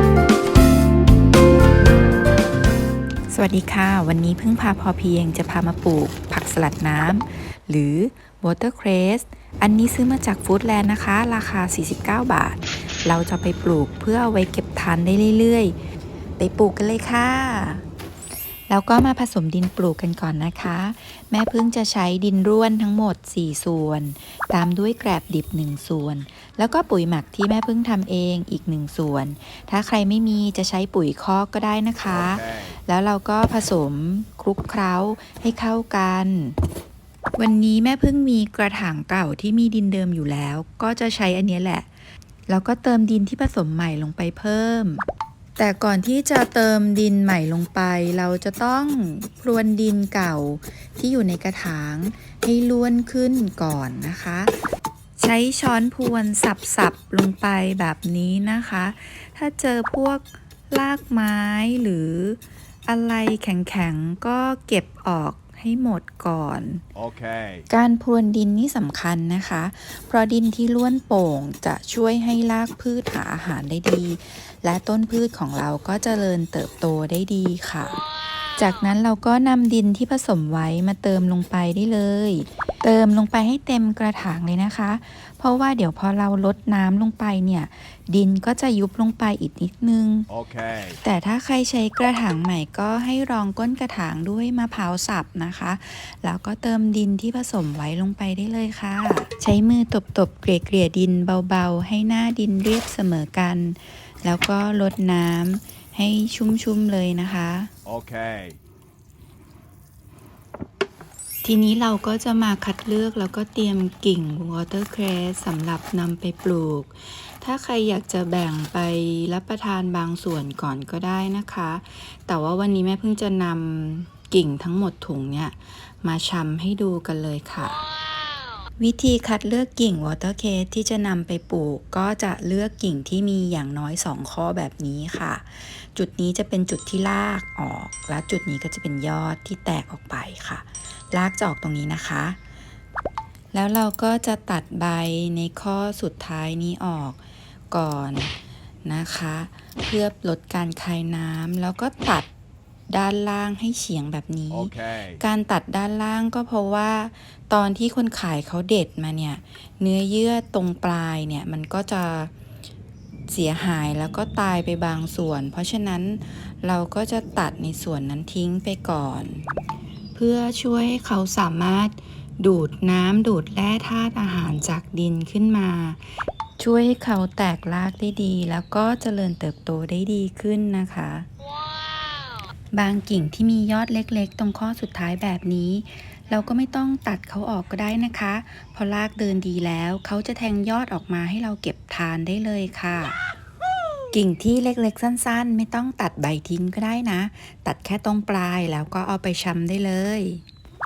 สวัสดีค่ะ วันนี้พึ่งพาพอเพียงจะพามาปลูกผักสลัดน้ำหรือ watercress อันนี้ซื้อมาจากฟู้ดแลนด์นะคะ ราคา 49 บาท เราจะไปปลูกเพื่อเอาไว้เก็บทานได้เรื่อยๆ ไปปลูกกันเลยค่ะ แล้วก็มาผสมดินปลูกกันก่อนนะคะ แม่พึ่งจะใช้ดินร่วนทั้งหมด 4 ส่วน ตามด้วยแกลบดิบ 1 ส่วน แล้วก็ปุ๋ยหมักที่แม่พึ่งทำเองอีก 1 ส่วน ถ้าใครไม่มีจะใช้ปุ๋ยคอกก็ได้นะคะแล้วเราก็ผสมคลุกเคล้าให้เข้ากันวันนี้แม่พึ่งมีกระถางเก่าที่มีดินเดิมอยู่แล้ว ก็จะใช้อันเนี้ยแหละ แล้วก็เติมดินที่ผสมใหม่ลงไปเพิ่ม แต่ก่อนที่จะเติมดินใหม่ลงไป เราจะต้องพรวนดินเก่าที่อยู่ในกระถางให้ล้วนขึ้นก่อนนะคะ ใช้ช้อนพรวนสับๆลงไปแบบนี้นะคะ ถ้าเจอพวกรากไม้หรืออะไรแข็งๆก็เก็บออก ให้หมดก่อน Okay. การพรวนดินนี่สำคัญนะคะ เพราะดินที่ล้วนโป่งจะช่วยให้รากพืชหาอาหารได้ดี และต้นพืชของเราก็เจริญเติบโตได้ดีค่ะ จากนั้นเราก็นำดินที่ผสมไว้มาเติมลงไปได้เลย เติมลงไปให้เต็มกระถางเลยนะคะ เพราะว่าเดี๋ยวพอเราลดน้ำลงไปเนี่ย ดินก็จะยุบลงไปอีกนิดนึง Okay. แต่ถ้าใครใช้กระถางใหม่ก็ให้รองก้นกระถางด้วยมะพร้าวสับนะคะ แล้วก็เติมดินที่ผสมไว้ลงไปได้เลยค่ะ ใช้มือตบๆเกลี่ยๆดินเบาๆ ให้หน้าดินเรียบเสมอกัน แล้วก็ลดน้ำ ให้ชุ่มๆเลยนะคะ Okay. ทีนี้เราก็จะมาคัดเลือกแล้วก็เตรียมกิ่ง watercress สำหรับนำไปปลูก ถ้าใครอยากจะแบ่งไปรับประทานบางส่วนก่อนก็ได้นะคะ แต่ว่าวันนี้แม่เพิ่งจะนำกิ่งทั้งหมดถุงเนี่ย มาชำให้ดูกันเลยค่ะ วิธีคัดเลือกกิ่ง watercress ที่จะนำไปปลูก ก็จะเลือกกิ่งที่มีอย่างน้อย 2 ข้อแบบนี้ค่ะ จุดนี้จะเป็นจุดที่รากออก และจุดนี้ก็จะเป็นยอดที่แตกออกไปค่ะ รากจะออกตรงนี้นะคะ แล้วเราก็จะตัดใบในข้อสุดท้ายนี้ออกก่อนนะคะ เพื่อลดการคายน้ำแล้วก็ตัด ด้านล่างให้เฉียงแบบนี้ Okay. การตัดด้านล่างก็เพราะว่า ตอนที่คนขายเขาเด็ดมาเนี่ย เนื้อเยื่อตรงปลายเนี่ยมันก็จะเสียหายแล้วก็ตายไปบางส่วน เพราะฉะนั้นเราก็จะตัดในส่วนนั้นทิ้งไปก่อน เพื่อช่วยให้เขาสามารถดูดน้ำดูดแร่ธาตุอาหารจากดินขึ้นมา ช่วยให้เขาแตกรากได้ดี แล้วก็เจริญเติบโตได้ดีขึ้นนะคะ บางกิ่งที่มียอดเล็กๆ ตรงข้อสุดท้ายแบบนี้ เราก็ไม่ต้องตัดเขาออกก็ได้นะคะเพราะรากเดินดีแล้วเขาจะแทงยอดออกมาให้เราเก็บทานได้เลยค่ะ กิ่งที่เล็กๆ สั้นๆ ไม่ต้องตัดใบทิ้งก็ได้นะ ตัดแค่ตรงปลายแล้วก็เอาไปชำได้เลย